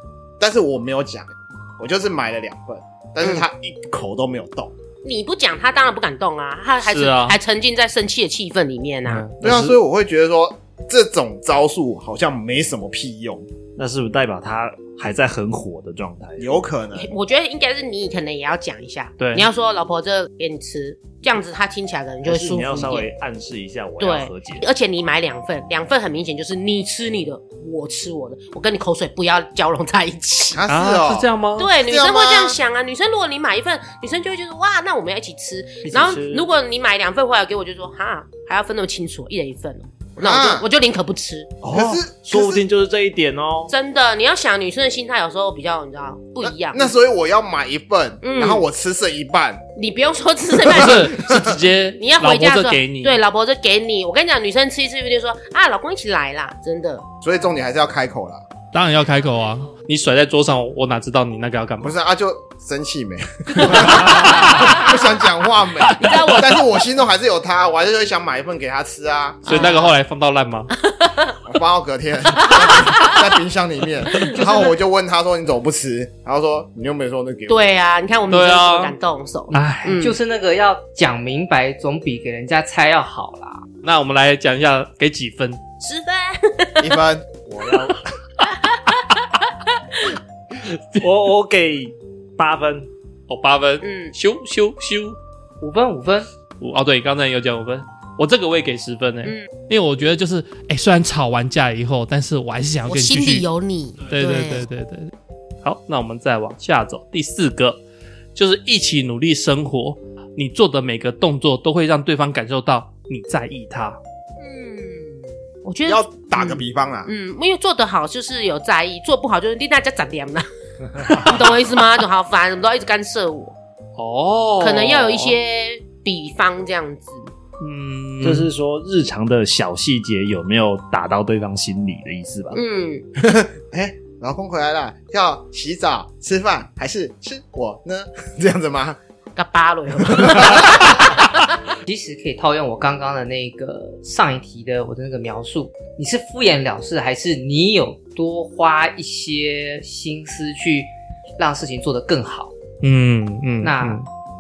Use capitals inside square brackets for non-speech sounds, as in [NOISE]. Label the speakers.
Speaker 1: 但是我没有讲，我就是买了两份，但是他一口都没有动。
Speaker 2: 你不讲，他当然不敢动啊，他还
Speaker 3: 是啊
Speaker 2: 还沉浸在生气的气氛里面啊。
Speaker 3: 嗯
Speaker 1: 对啊，所以我会觉得说，这种招数好像没什么屁用，
Speaker 4: 那是不是代表他还在很火的状态？
Speaker 1: 有可能
Speaker 2: 我觉得应该是你可能也要讲一下，
Speaker 3: 对
Speaker 2: 你要说老婆这给你吃，这样子他听起来可能就
Speaker 4: 就
Speaker 2: 会
Speaker 4: 是
Speaker 2: 舒
Speaker 4: 你要稍
Speaker 2: 服一
Speaker 4: 微
Speaker 2: 点。
Speaker 4: 暗示一下我要
Speaker 2: 对
Speaker 4: 和解，，
Speaker 2: 而且你买两份，两份很明显就是你吃你的，我吃我的，我跟你口水不要交融在一起。
Speaker 1: 啊是
Speaker 3: 啊，
Speaker 1: [LAUGHS] 哦，
Speaker 3: 是这样吗？
Speaker 2: 对，女
Speaker 1: 这
Speaker 2: 生
Speaker 1: 样
Speaker 2: 会
Speaker 1: 吗
Speaker 2: 这样想啊。女生如果你买一份，女生就会觉得哇，那我们要一起吃。
Speaker 4: 起
Speaker 2: 然后
Speaker 4: 吃
Speaker 2: 如果你买两份回来给我，就说哈，还要分那么清楚，一人一份哦。那我就、
Speaker 1: 啊
Speaker 2: 我就宁可不吃。
Speaker 1: 可是
Speaker 4: 哦说不
Speaker 1: 可是
Speaker 4: 定就是这一点哦。
Speaker 2: 真的，你要想女生的心态有时候比较你知道不一样。
Speaker 1: 那所以我要买一份，
Speaker 2: 嗯
Speaker 1: 然后我吃剩一半，
Speaker 2: 你不用说吃剩
Speaker 3: 不
Speaker 2: 饭，
Speaker 3: [LAUGHS] 是，是直接
Speaker 2: [LAUGHS] 你要
Speaker 3: 老
Speaker 2: 回
Speaker 3: 婆
Speaker 2: 家
Speaker 3: 这
Speaker 2: 说
Speaker 3: 给你，
Speaker 2: 对，，老婆这给你。我跟你讲，女生吃一次一定说啊，老公一起来啦，真的。
Speaker 1: 所以重点还是要开口啦。
Speaker 3: 当然要开口啊。你甩在桌上，我哪知道你那个要干嘛
Speaker 1: 不？是啊，就生气没， [LAUGHS] 不想讲话没。但是我心中还是有他，我还是会想买一份给他吃啊，
Speaker 3: 所以那个后来放到烂吗？
Speaker 1: 我放到隔天在冰箱里面。然后我就问他说：“你怎么不吃？”然后说：“你又没说那给我。
Speaker 2: 对啊，你看我们女
Speaker 3: 对
Speaker 2: 生
Speaker 3: 啊
Speaker 2: 多感动手。
Speaker 3: 哎，
Speaker 2: 嗯，
Speaker 5: 就是那个要讲明白，总比给人家猜要好啦。
Speaker 3: 那我们来讲一下给几分？
Speaker 2: 十分，”
Speaker 1: 一分， [LAUGHS] 我要
Speaker 4: [LAUGHS] 我我给八分，
Speaker 3: 哦，八分，
Speaker 2: 嗯，
Speaker 3: 咻咻咻，
Speaker 5: 五分五分，
Speaker 3: 五哦，对，刚才有讲五分，我这个我也给十分呢、欸
Speaker 2: 嗯
Speaker 3: 因为我觉得就是，哎、虽然吵完架以后，但是我还是想要
Speaker 2: 我
Speaker 3: 跟你继
Speaker 2: 心里
Speaker 3: 续。
Speaker 2: 有你。
Speaker 3: 对对对对对。好，那我们再往下走，第四个就是一起努力生活，你做的每个动作都会让对方感受到你在意他。
Speaker 2: 嗯，我觉
Speaker 1: 要
Speaker 2: 得。
Speaker 1: 打个比方啊啦。
Speaker 2: 嗯，因为做得好就是有在意，做不好就是令大家长点了， [LAUGHS] 你懂我意思吗？就好烦，你们都要一直干涉我，
Speaker 3: 哦
Speaker 2: 可能要有一，些比方这样子。
Speaker 3: 嗯，
Speaker 4: 就是说日常的小细节有没有打到对方心里的意思吧？
Speaker 2: 嗯，
Speaker 1: 哎，老公回来了，要洗澡、吃饭还是吃我呢？ [LAUGHS] 这样子吗？
Speaker 2: 嘎巴了，
Speaker 5: 其实可以套用我刚刚的那个上一题的我的那个描述，你是敷衍了事，还是你有多花一些心思去让事情做得更好？
Speaker 3: 嗯嗯，
Speaker 5: 那
Speaker 3: 嗯